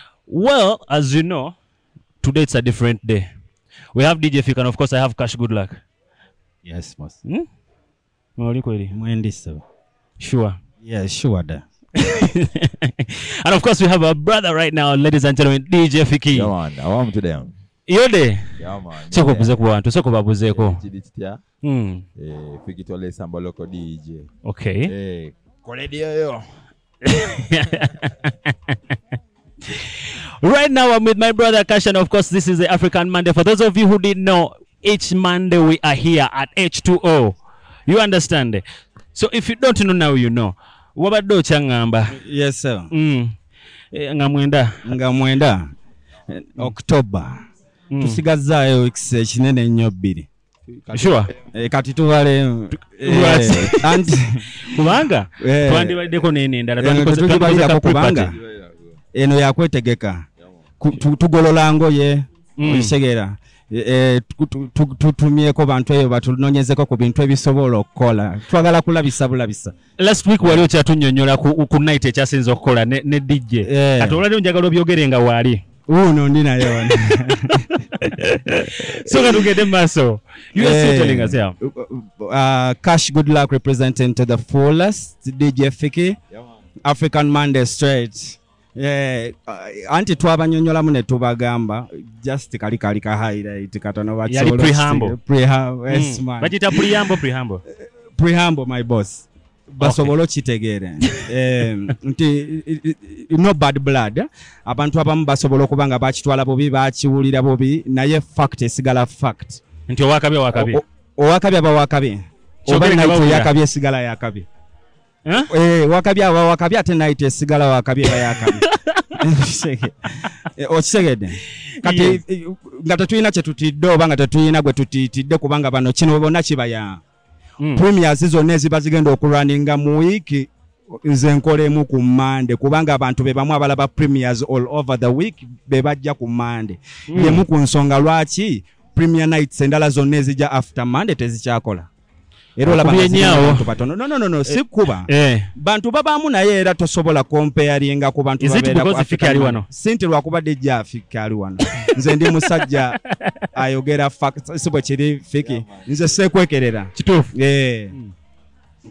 well as you know today it's a different day we have dj fik and of course i have cash good luck Yes, boss. Mwali kweli Mwendi so. sure Yeah, sure da. and of course we have our brother right now ladies and gentlemen dj fiki Yeah, man. Awamu tudem. yode Yeah, man. sekubuze ku bantu sekubabuzeeko Kiri kitya? mm. Eh, fiki tole samba loko DJ. okay Eh, kole dio yo. Right now, I'm with my brother Cash, and of course, this is the African Monday. For those of you who didn't know, each Monday we are here at H2O. You understand? So if you don't know now, you know. wabadde okyangamba Yes, sir. Mm. Eh, nga mwenda Nga mwenda eh, October. Tusigazaayo weeks ekinene ennyo bbiri. sure Eh, Kati tubale Tubale. eh, anti kubanga Eh. twandibaddeko n'eno endala Eh, twandikoze- twandikoze ka tetugibalirako kubanga pre-party. eno yakwetegeka. Ku- tu- Tugolola ngoye okisegeera. Eh, eh, tu- tu- tu- tutumyeko bantu eyo batulononyezeko ku bintu ebisobola okukola twagala kulabisa bulabisa last week wali okyatunyonyola ku, ku night ekyasinze okukola ne, ne dj Eh. kati olwaliro njagala obyogere nga waali wuuno ndi naye wano so katugende mu maaso you are still Eh, telling us yeah. uh, Cash Good Luck representing to the fullest DJ Fiki Yeah, man. African Monday straight Yeah, uh, anti twabanyonyolamu ne tubagamba just kali kali ka highlight katono Yali Hmm. bakisobola pre-humble. okusi- pre-hum- yes, man. bagiyita preamble preamble pre-humble my boss basobole okitegeere Eh, nti i- i- i- no bad blood abantu abamu basobola okuba nga bakitwala bubi bakiwulira bubi naye fact esigala fact nti owakabi owakabi O- o- owakabi aba wakabi oba Kyogere nga nayite bawulira. yakabi esigala yakabi Eh? Eh, wakabi aba wakabi ate nayite esigala wakabi eba yakabi Eh, okitegedde kati Yes. eh, nga tetulina kyetutidde oba nga tetulina gwe tutiitidde kubanga bano kino bonna kibaya Mm. premiers zonna eziba zigenda okulwaninga mu wiiki nze nkolemu ku mande kubanga abantu be bamu abalaba premiers all over the week be bajja ku mande Hmm. yemu ku nsonga lwaki premier nights endala zonna ezijja after mande tezikyakola era olaba nga Okubye zirina nnyo awo. abantu batono no no no, no si kuba Eh, bantu babaamu naye era tosobola kompeyaringa ku bantu Is it babeera ku because African Fiki ali Union. wano? si nti lwakubadde jja afiki ali wano nze ndi musajja ayogera facts, si bwe kiri fiki nze seekwekerera kituufu Eh.